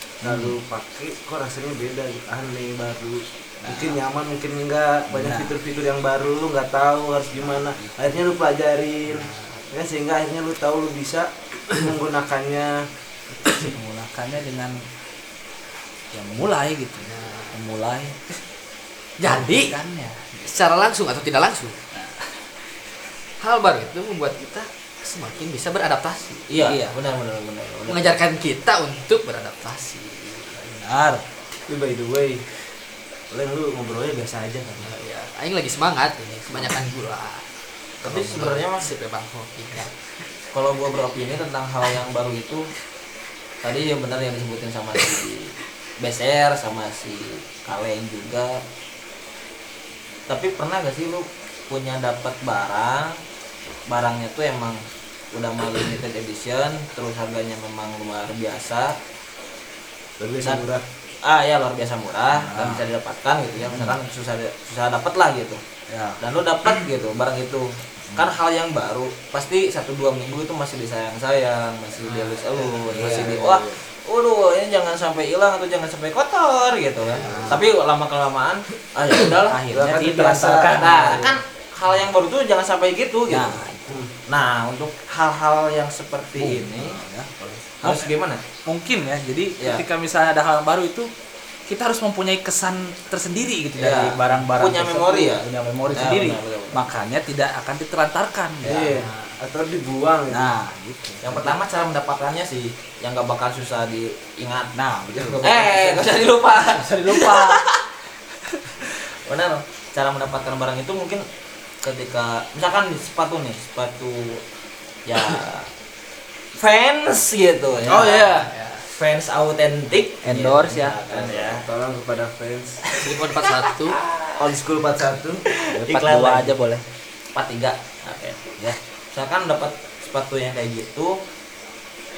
Lalu pakai kok rasanya beda gitu, aneh baru. Mungkin nyaman, mungkin enggak. Banyak fitur-fitur yang baru lu nggak tahu harus gimana. Akhirnya lu pelajarin. Ya, sehingga akhirnya lu tahu lu bisa menggunakannya. Menggunakannya dengan yang memulai gitu. Memulai Nah, Jadi, menggunakannya. secara langsung atau tidak langsung, hal baru itu membuat kita semakin bisa beradaptasi. Iya, Iya. benar benar benar. benar. Mengajarkan kita untuk beradaptasi. Benar. Tapi by the way, Leng lu ngobrolnya biasa aja kan? Nah, ya, Aing lagi semangat ini, kebanyakan gula. Tapi sebenarnya masih sip bang Hoki ya. kalau gua beropini tentang hal yang baru itu tadi yang benar yang disebutin sama si BSR sama si Kaleng juga tapi pernah gak sih lu punya dapat barang barangnya tuh emang udah mau limited edition terus harganya memang luar biasa Tapi biasa Dan- murah. ah ya luar biasa murah nggak Ah. bisa didapatkan gitu ya misalkan susah susah dapat lah gitu Hmm. Ya. dan lu dapat gitu barang itu kan hal yang baru pasti satu dua minggu itu masih disayang sayang masih Ah, dielus iya, elus masih di wah waduh ini jangan sampai hilang atau jangan sampai kotor gitu kan tapi lama kelamaan ah ya udahlah Ah. Akhirnya Akan dirasakan. nah kan hal yang baru tuh jangan sampai gitu gitu Nah, nah untuk hal-hal yang seperti ini ya. harus gimana mungkin ya jadi Ya. ketika misalnya ada hal yang baru itu kita harus mempunyai kesan tersendiri gitu Ya. dari barang-barang Punya tersebut. memori ya? punya memori Ya, sendiri benar, benar, benar. makanya tidak akan ditelantarkan ya. Iya. Atau dibuang gitu. nah gitu yang pertama cara mendapatkannya sih yang gak bakal susah diingat nah betul eh gak usah dilupa bisa dilupa benar cara mendapatkan barang itu mungkin ketika misalkan sepatu nih sepatu ya fans gitu ya Oh, iya. Ya. fans autentik Endorse ya. misalkan ya Tolong kepada fans. Slip on 41 old school 41 Part Iklan dua lagi. aja boleh. empat tiga oke ya misalkan dapat sepatu yang kayak gitu